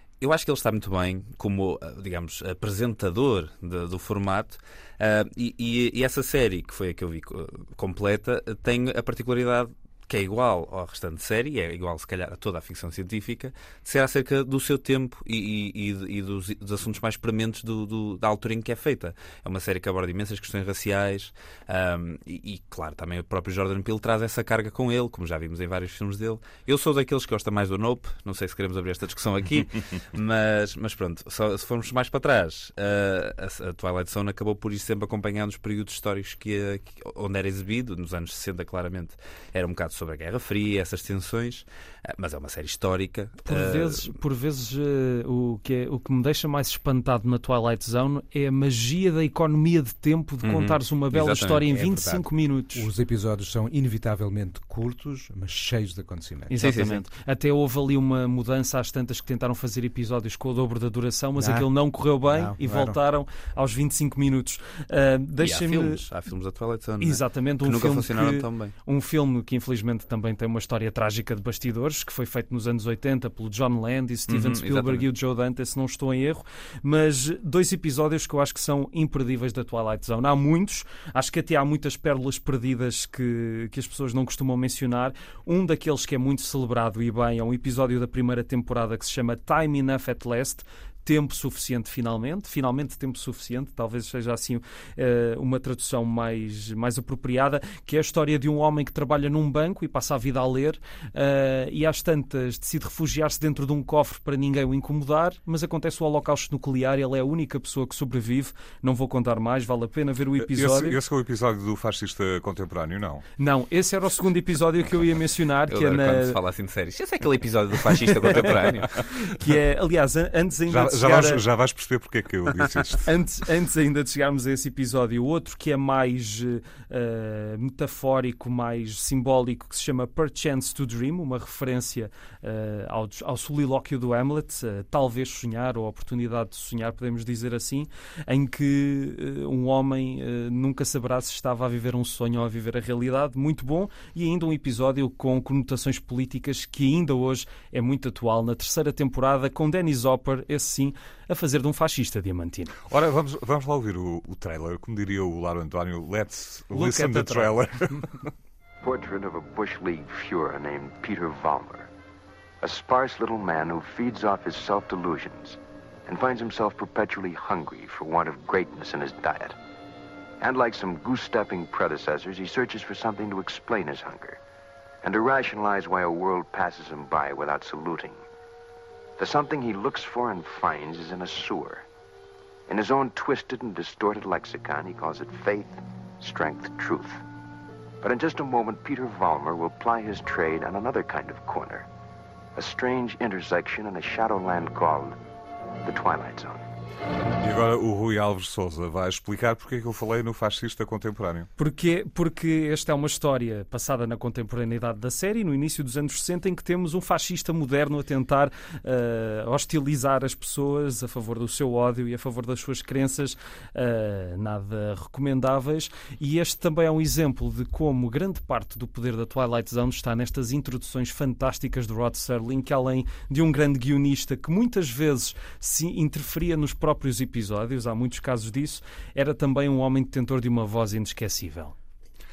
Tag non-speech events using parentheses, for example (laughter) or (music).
Eu acho que ele está muito bem como, ah, digamos, apresentador de, do formato uh, e, e, e, essa série, que foi a que eu vi completa, tem a particularidade que é igual ao restante série, é igual se calhar a toda a ficção científica, de ser acerca do seu tempo e, e, e dos, dos, assuntos mais prementes do, do, da altura em que é feita. É uma série que aborda imensas questões raciais um, e, e, claro, também o próprio Jordan Peele traz essa carga com ele, como já vimos em vários filmes dele. Eu sou daqueles que gosta mais do Nope, não sei se queremos abrir esta discussão aqui, (laughs) mas, mas pronto, só, se formos mais para trás, uh, a, a, Twilight Zone acabou por ir sempre acompanhando os períodos históricos que, que, onde era exibido, nos anos 60 claramente era um bocado sobre a Guerra Fria, essas tensões, eh, mas é uma série histórica. Por uh... vezes, por vezes uh, o, que é, o que me deixa mais espantado na Twilight Zone é a magia da economia de tempo de uhum. contares uma bela Exatamente. história em é 25 minutos. Os episódios são inevitavelmente curtos, mas cheios de acontecimentos. Exatamente. Sim, sim, sim. Até houve ali uma mudança às tantas que tentaram fazer episódios com o dobro da duração, mas não, aquilo não correu bem não, e voltaram aos 25 minutos. Uh, e há filmes, há filmes da Twilight Zone. Exatamente, um que nunca filme funcionaram que, tão bem. Um filme que infelizmente infelizmente também tem uma história trágica de bastidores, que foi feito nos anos 80 pelo John Landis, Steven uhum, Spielberg exatamente. e o Joe Dante, se não estou em erro. Mas dois episódios que eu acho que são imperdíveis da Twilight Zone. Há muitos, acho que até há muitas pérolas perdidas que, que as pessoas não costumam mencionar. Um daqueles que é muito celebrado e bem é um episódio da primeira temporada que se chama Time Enough at Last tempo suficiente finalmente, finalmente tempo suficiente, talvez seja assim eh, uma tradução mais, mais apropriada, que é a história de um homem que trabalha num banco e passa a vida a ler uh, e às tantas decide refugiar-se dentro de um cofre para ninguém o incomodar, mas acontece o holocausto nuclear e ele é a única pessoa que sobrevive. Não vou contar mais, vale a pena ver o episódio. Esse, esse é o episódio do fascista contemporâneo, não? Não, esse era o segundo episódio que eu ia mencionar. Eu que é na... quando se fala assim de séries. Esse é aquele episódio do fascista contemporâneo. (laughs) que é, aliás, antes ainda já, já, vais, já vais perceber porque é que eu disse isto. (laughs) antes, antes ainda de chegarmos a esse episódio, outro que é mais uh, metafórico, mais simbólico, que se chama Perchance to Dream, uma referência uh, ao, ao solilóquio do Hamlet, uh, talvez sonhar, ou a oportunidade de sonhar, podemos dizer assim, em que um homem nunca saberá se estava a viver um sonho ou a viver a realidade. Muito bom. E ainda um episódio com conotações políticas que ainda hoje é muito atual, na terceira temporada, com Dennis Hopper, esse sim, a fazer de um fascista diamantino. Ora, vamos, vamos lá ouvir o, o trailer. Como diria o Laro António, let's Look listen to the trailer. (laughs) Portrait of a Bush League Fuhrer named Peter Vollmer. A sparse little man who feeds off his self-delusions and finds himself perpetually hungry for want of greatness in his diet. And like some goose-stepping predecessors, he searches for something to explain his hunger and to rationalize why a world passes him by without saluting. The something he looks for and finds is in a sewer. In his own twisted and distorted lexicon, he calls it faith, strength, truth. But in just a moment, Peter Vollmer will ply his trade on another kind of corner, a strange intersection in a shadowland called the Twilight Zone. E agora o Rui Alves Souza vai explicar porque é que eu falei no fascista contemporâneo. Porque, porque esta é uma história passada na contemporaneidade da série, no início dos anos 60, em que temos um fascista moderno a tentar uh, hostilizar as pessoas a favor do seu ódio e a favor das suas crenças uh, nada recomendáveis. E este também é um exemplo de como grande parte do poder da Twilight Zone está nestas introduções fantásticas de Rod Serling, que além de um grande guionista que muitas vezes se interferia nos próprios episódios, há muitos casos disso, era também um homem detentor de uma voz inesquecível.